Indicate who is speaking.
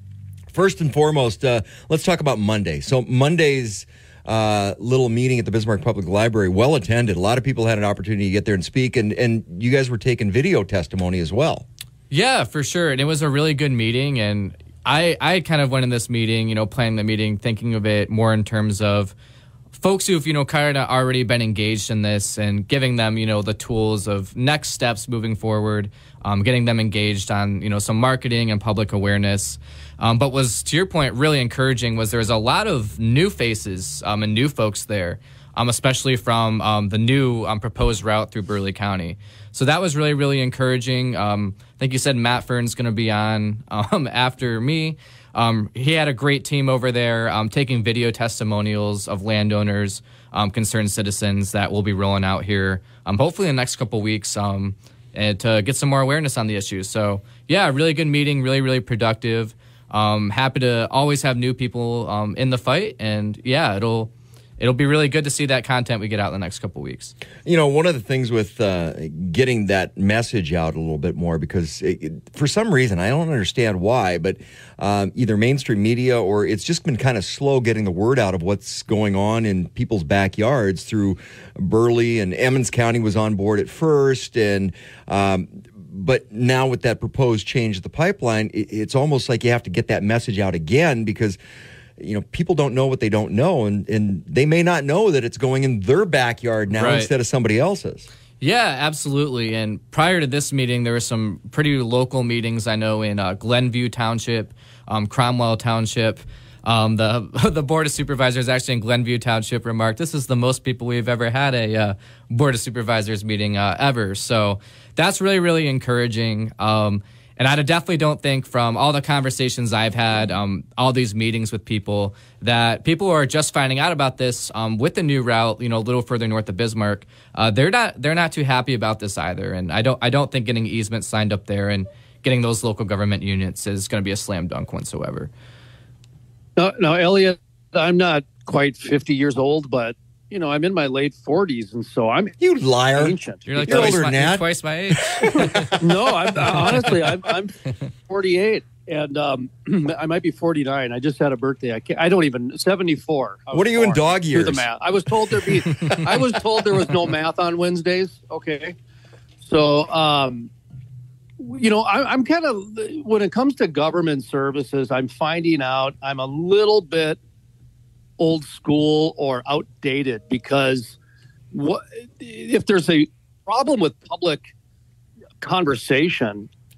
Speaker 1: first and foremost, uh, let's talk about Monday. So Monday's uh, little meeting at the Bismarck Public Library, well attended. A lot of people had an opportunity to get there and speak, and and you guys were taking video testimony as well.
Speaker 2: Yeah, for sure. And it was a really good meeting. And I, I kind of went in this meeting, you know, planning the meeting, thinking of it more in terms of folks who've, you know, kind of already been engaged in this and giving them, you know, the tools of next steps moving forward, um, getting them engaged on, you know, some marketing and public awareness. Um, but was, to your point, really encouraging was there was a lot of new faces um, and new folks there um, especially from um, the new um, proposed route through Burleigh County. So that was really, really encouraging. Um, I think you said Matt Fern's going to be on after me. He had a great team over there taking video testimonials of landowners, concerned citizens that will be rolling out here, hopefully in the next couple weeks. And to get some more awareness on the issues. So, yeah, really good meeting, really, really productive. Um, happy to always have new people um, in the fight, and yeah, it'll it'll be really good to see that content we get out in the next couple weeks.
Speaker 1: You know, one of the things with uh, getting that message out a little bit more, because it, it- for some reason, I don't understand why, but um, either mainstream media or it's just been kind of slow getting the word out of what's going on in people's backyards through Burleigh and Emmons County was on board at first. And, um, but now with that proposed change of the pipeline, it, it's almost like you have to get that message out again because you know people don't know what they don't know and, and they may not know that it's going in their backyard now
Speaker 2: Right.
Speaker 1: instead of somebody else's
Speaker 2: Yeah, absolutely. And prior to this meeting, there were some pretty local meetings I know in uh, Glenview Township, um, Cromwell Township. Um, the the board of supervisors actually in Glenview Township remarked, "This is the most people we've ever had a uh, board of supervisors meeting uh, ever." So that's really really encouraging. Um, and I definitely don't think from all the conversations I've had, um, all these meetings with people, that people who are just finding out about this um, with the new route, you know, a little further north of Bismarck, uh, they're not they're not too happy about this either. And I don't I don't think getting easements signed up there and getting those local government units is going to be a slam dunk whatsoever.
Speaker 3: Now, Elliot, I'm not quite 50 years old, but you know, I'm in my late 40s, and so I'm
Speaker 1: you liar
Speaker 3: ancient.
Speaker 2: You're like
Speaker 1: You're
Speaker 2: twice,
Speaker 1: older
Speaker 2: my,
Speaker 1: than that.
Speaker 2: twice my age.
Speaker 3: no, I'm honestly, I'm, I'm 48, and um, I might be 49. I just had a birthday. I can't, I don't even 74.
Speaker 1: What are you in
Speaker 3: born.
Speaker 1: dog
Speaker 3: Do the math. I was told there be. I was told there was no math on Wednesdays. Okay, so um, you know, I, I'm kind of when it comes to government services, I'm finding out I'm a little bit old school or outdated because what if there's a problem with public conversation